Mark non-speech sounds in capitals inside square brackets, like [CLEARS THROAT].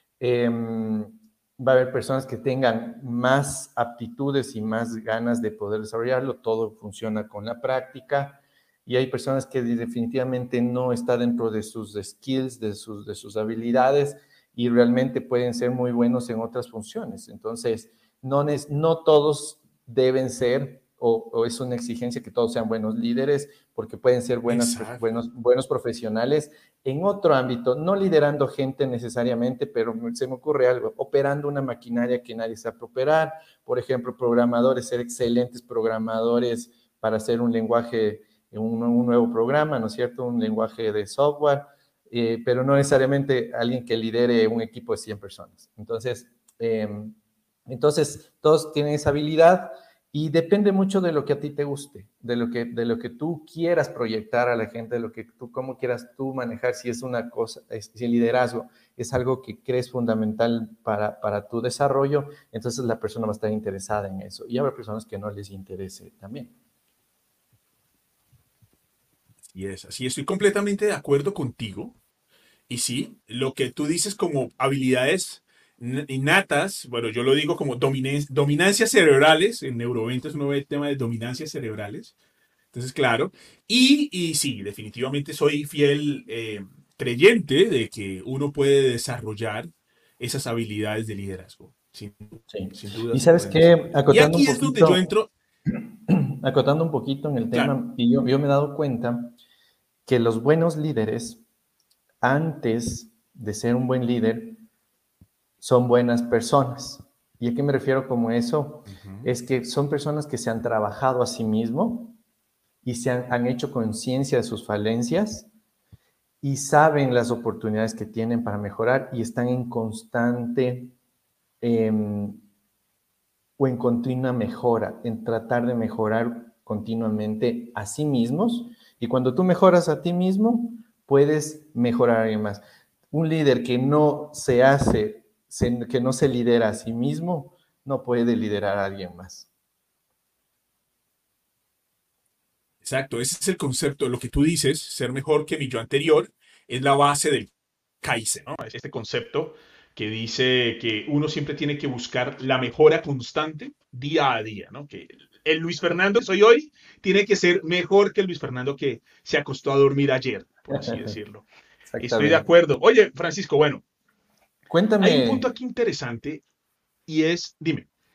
Em, va a haber personas que tengan más aptitudes y más ganas de poder desarrollarlo. Todo funciona con la práctica. Y hay personas que definitivamente no está dentro de sus skills, de sus, de sus habilidades y realmente pueden ser muy buenos en otras funciones. Entonces, no, no todos deben ser o, es una exigencia que todos sean buenos líderes, porque pueden ser buenos, buenos profesionales en otro ámbito, no liderando gente necesariamente, pero se me ocurre algo, operando una maquinaria que nadie sabe operar, por ejemplo, programadores, ser excelentes programadores para hacer un lenguaje, un, un nuevo programa, ¿no es cierto? Un lenguaje de software eh, pero no necesariamente alguien que lidere un equipo de 100 personas. Entonces, em, entonces todos tienen esa habilidad y depende mucho de lo que a ti te guste, de lo que, de lo que tú quieras proyectar a la gente, de lo que tú, cómo quieras tú manejar, si es una cosa, si el liderazgo es algo que crees fundamental para, para tu desarrollo, entonces la persona va a estar interesada en eso. Y habrá personas que no les interese también. Y es así, estoy completamente de acuerdo contigo. Y sí, lo que tú dices como habilidades innatas, bueno, yo lo digo como dominancias cerebrales, en neuroventas uno ve el tema de dominancias cerebrales. Entonces, claro, y, y sí, definitivamente soy fiel eh, creyente de que uno puede desarrollar esas habilidades de liderazgo. Sin, duda. Y sabes qué, acotando y aquí es donde yo entro. [CLEARS THROAT] Acotando un poquito en el tema, y yo, yo me he dado cuenta que los buenos líderes, antes de ser un buen líder, son buenas personas. ¿Y a qué me refiero como eso? Es que son personas que se han trabajado a sí mismo y se han, hecho conciencia de sus falencias y saben las oportunidades que tienen para mejorar y están en constante em, o en continua mejora, en tratar de mejorar continuamente a sí mismos y cuando tú mejoras a ti mismo, puedes mejorar a alguien más. Un líder que no se hace, que no se lidera a sí mismo, no puede liderar a alguien más. Exacto, ese es el concepto. Lo que tú dices, ser mejor que mi yo anterior, es la base del Kaizen, ¿no? Es este concepto que dice que uno siempre tiene que buscar la mejora constante día a día, ¿no? Que el Luis Fernando que soy hoy tiene que ser mejor que el Luis Fernando que se acostó a dormir ayer, por así [LAUGHS] decirlo. Estoy de acuerdo. Oye, Francisco, bueno. Cuéntame. Hay un punto aquí interesante y es, dime.